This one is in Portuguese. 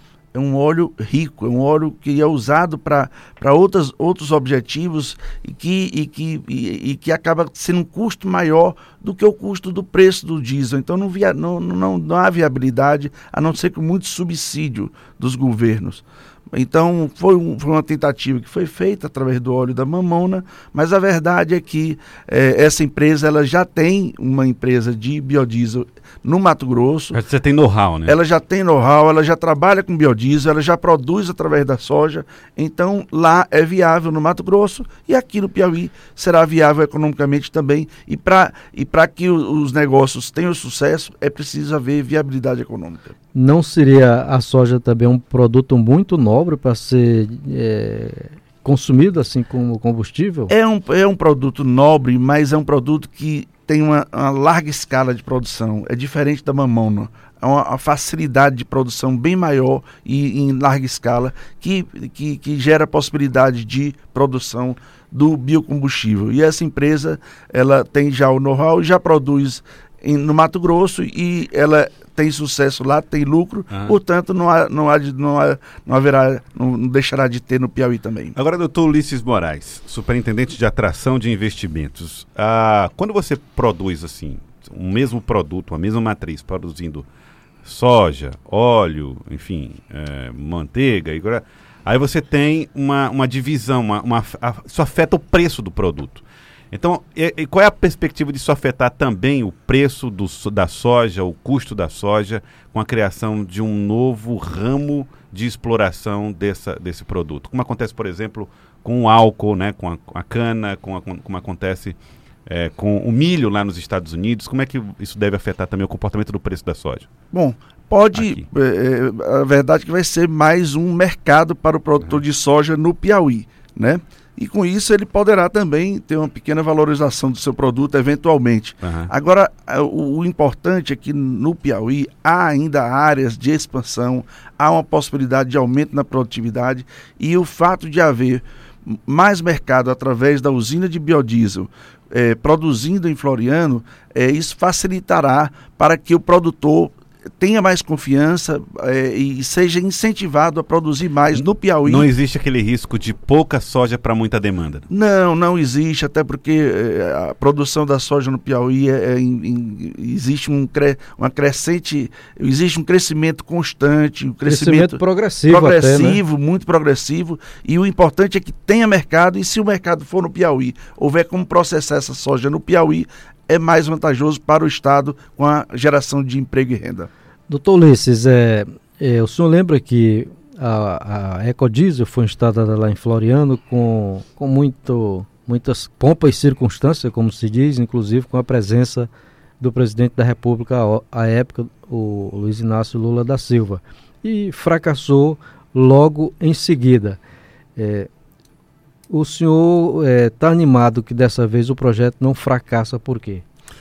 é um óleo rico, é um óleo que é usado para outros objetivos e que, e, que, e, e, que acaba sendo um custo maior do que o custo do preço do diesel. Então não, via, não, não, não há viabilidade, a não ser com muito subsídio dos governos. Então foi, um, foi, uma tentativa que foi feita através do óleo da mamona, mas a verdade é que é, essa empresa ela já tem uma empresa de biodiesel no Mato Grosso. Você tem know-how, né? Ela já tem know-how, ela já trabalha com biodiesel, ela já produz através da soja. Então lá é viável no Mato Grosso e aqui no Piauí será viável economicamente também. E para e que os negócios tenham sucesso é preciso haver viabilidade econômica. Não seria a soja também um produto muito nobre para ser é, consumido assim como combustível? É um, é um produto nobre, mas é um produto que tem uma, uma larga escala de produção. É diferente da mamona. É uma, uma, facilidade de produção bem maior e em larga escala que, que, que gera a possibilidade de produção do biocombustível. E essa empresa ela tem já o know-how e já produz no Mato Grosso e ela tem sucesso lá, tem lucro, ah. portanto não, há, não, há não, há, não haverá, não, deixará de ter no Piauí também. Agora, doutor Ulisses Moraes, superintendente de atração de investimentos, ah, quando você produz assim, um mesmo produto, a mesma matriz, produzindo soja, óleo, enfim, é, manteiga, aí você tem uma, uma divisão, uma, uma, a, isso afeta o preço do produto. Então, e, e qual é a perspectiva disso afetar também o preço do, da soja, o custo da soja, com a criação de um novo ramo de exploração dessa, desse produto? Como acontece, por exemplo, com o álcool, né, com, a, com a cana, com a, como acontece é, com o milho lá nos Estados Unidos? Como é que isso deve afetar também o comportamento do preço da soja? Bom, pode. É, é, a verdade é que vai ser mais um mercado para o produtor uhum. de soja no Piauí. Né? E com isso ele poderá também ter uma pequena valorização do seu produto eventualmente. Aham. Agora, o, o importante é que no Piauí há ainda áreas de expansão, há uma possibilidade de aumento na produtividade e o fato de haver mais mercado através da usina de biodiesel eh, produzindo em Floriano, eh, isso facilitará para que o produtor tenha mais confiança eh, e seja incentivado a produzir mais no Piauí. Não existe aquele risco de pouca soja para muita demanda. Não, não existe, até porque eh, a produção da soja no Piauí é, é em- em- existe um cre, uma crescente, existe um crescimento constante, um Crescimento crescimento, progressivo, até, né? progressivo, muito progressivo, e o importante é que tenha mercado, e se o mercado for no Piauí, houver como processar essa soja no Piauí, é mais vantajoso para o Estado com a geração de emprego e renda. Doutor Ulisses, é, é, o senhor lembra que a, a Ecodiesel foi instalada lá em Floriano com, com muito, muitas pompas e circunstâncias, como se diz, inclusive com a presença do presidente da República à- época, o Luiz Inácio Lula da Silva, e fracassou logo em seguida. É, o senhor está animado que dessa vez o projeto não fracassa, por quê?